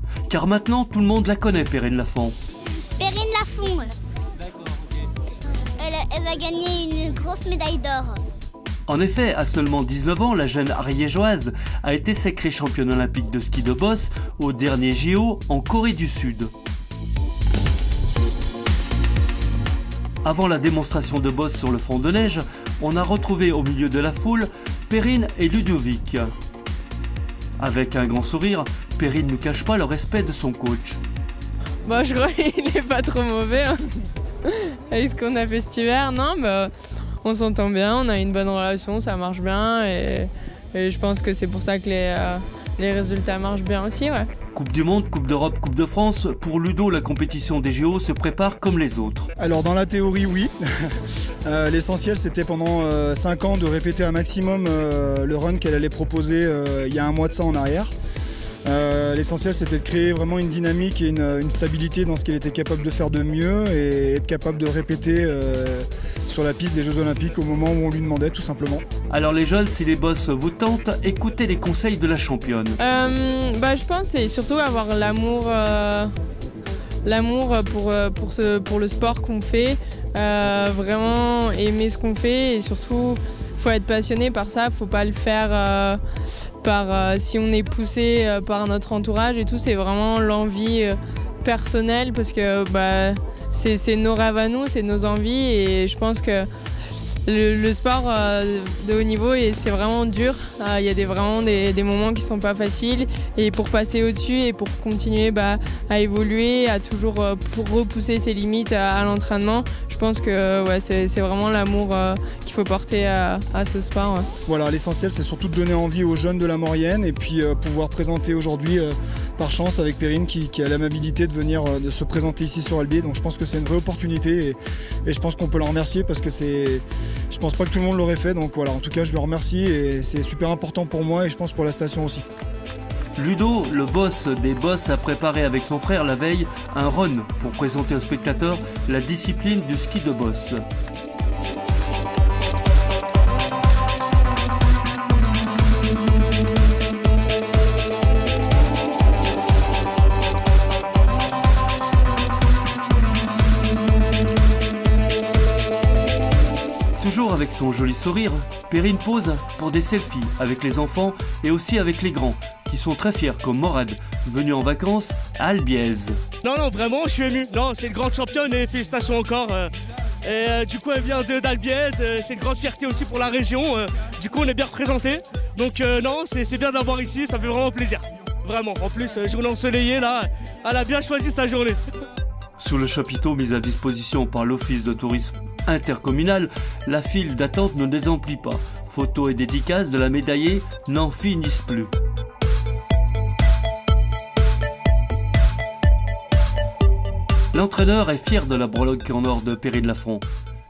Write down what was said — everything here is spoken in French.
Car maintenant, tout le monde la connaît, Perrine Lafont. Perrine Lafont. Elle, elle a gagné une grosse médaille d'or. En effet, à seulement 19 ans, la jeune ariégeoise a été sacrée championne olympique de ski de boss au dernier JO en Corée du Sud. Avant la démonstration de boss sur le front de neige, on a retrouvé au milieu de la foule Perrine et Ludovic. Avec un grand sourire, Perrine ne cache pas le respect de son coach. Bah, je crois qu'il est pas trop mauvais. Hein. Avec ce qu'on a fait cet hiver, non bah, on s'entend bien, on a une bonne relation, ça marche bien et, je pense que c'est pour ça que les, euh, les résultats marchent bien aussi. Ouais. Coupe du Monde, Coupe d'Europe, Coupe de France, pour Ludo, la compétition des JO se prépare comme les autres. Alors dans la théorie, oui. Euh, l'essentiel, c'était pendant 5 euh, ans de répéter un maximum le run qu'elle allait proposer il y a un mois de ça en arrière. Euh, l'essentiel c'était de créer vraiment une dynamique et une, stabilité dans ce qu'elle était capable de faire de mieux et être capable de répéter euh, sur la piste des Jeux Olympiques au moment où on lui demandait tout simplement. Alors les jeunes, si les boss vous tentent, écoutez les conseils de la championne. Euh, bah, je pense c'est surtout avoir l'amour l'amour pour, pour, ce, pour le sport qu'on fait, vraiment aimer ce qu'on fait et surtout faut être passionné par ça, faut pas le faire par euh, si on est poussé euh, par notre entourage et tout, c'est vraiment l'envie euh, personnelle parce que bah, c'est nos rêves à nous, c'est nos envies et je pense que le, sport de haut niveau, c'est vraiment dur. Il y a vraiment des, moments qui sont pas faciles et pour passer au-dessus et pour continuer bah, à évoluer, à toujours pour repousser ses limites à, l'entraînement, je pense que c'est vraiment l'amour faut porter à, ce sport. Voilà, l'essentiel c'est surtout de donner envie aux jeunes de la Maurienne et puis euh, pouvoir présenter aujourd'hui euh, par chance avec Perrine qui, a l'amabilité de venir euh, de se présenter ici sur Albier. Donc je pense que c'est une vraie opportunité et, je pense qu'on peut la remercier parce que c'est. Je pense pas que tout le monde l'aurait fait. Donc voilà, en tout cas je le remercie et c'est super important pour moi et je pense pour la station aussi. Ludo, le boss des boss, a préparé avec son frère la veille un run pour présenter aux spectateurs la discipline du ski de boss. Avec son joli sourire, Perrine pose pour des selfies avec les enfants et aussi avec les grands, qui sont très fiers comme Morad, venu en vacances à Albiez. Non, non, vraiment, je suis ému. Non, c'est une grande championne et félicitations encore. Euh. Et euh, du coup, elle vient d'Albiez, euh, c'est une grande fierté aussi pour la région. Du coup, on est bien représenté. Donc, non, c'est bien d'avoir ici, ça fait vraiment plaisir. Vraiment. En plus, journée ensoleillée, là, elle a bien choisi sa journée. Sous le chapiteau mis à disposition par l'Office de tourisme intercommunal, la file d'attente ne désemplit pas. Photos et dédicaces de la médaillée n'en finissent plus. L'entraîneur est fier de la breloque en or de Perrine Lafont.